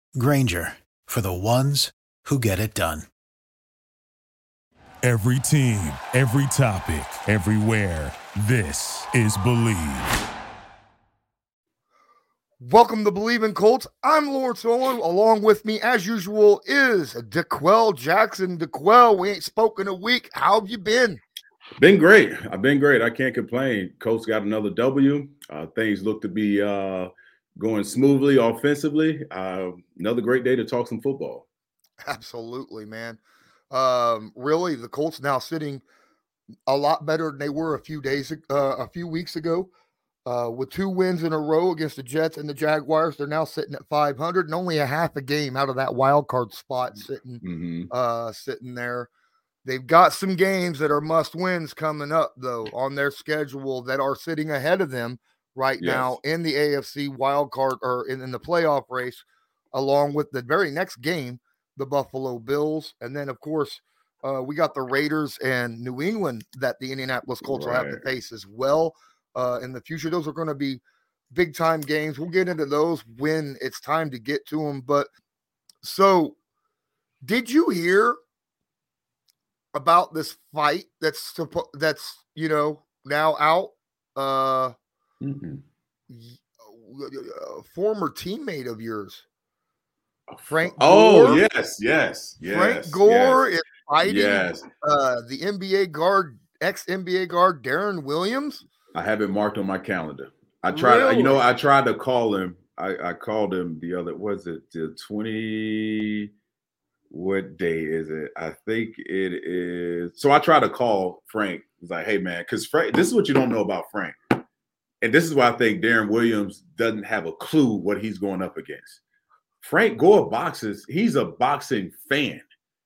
Grainger for the ones who get it done. Every team, every topic, everywhere. This is Believe. Welcome to Believe in Colts. I'm Lawrence Owen. Along with me, as usual, is D'Qwell Jackson. D'Qwell, we ain't spoken a week. How have you been? Been great. I've been great. I can't complain. Colts got another W. Uh, things look to be uh, going smoothly offensively. Uh, another great day to talk some football. Absolutely, man. Um, really, the Colts now sitting a lot better than they were a few days, uh, a few weeks ago. Uh, with two wins in a row against the Jets and the Jaguars, they're now sitting at 500 and only a half a game out of that wild card spot sitting, Mm-hmm. uh, sitting there. They've got some games that are must wins coming up though on their schedule that are sitting ahead of them right Yes. now in the AFC wild card or in, in the playoff race, along with the very next game, the Buffalo Bills, and then of course uh, we got the Raiders and New England that the Indianapolis Colts will have to face as well uh, in the future. Those are going to be big time games. We'll get into those when it's time to get to them. But so, did you hear about this fight that's that's you know now out? Uh, Mm-hmm. y- uh, former teammate of yours, Frank. Oh Gore. yes, yes, yes. Frank Gore yes, is fighting Yes, uh, the NBA guard, ex NBA guard Deron Williams. I have it marked on my calendar. I tried. You know, I tried to call him. I, I called him the other. Was it the twenty? What day is it? I think it is. So I tried to call Frank. He's like, "Hey man, because Frank, this is what you don't know about Frank, and this is why I think Deron Williams doesn't have a clue what he's going up against. Frank Gore boxes. He's a boxing fan.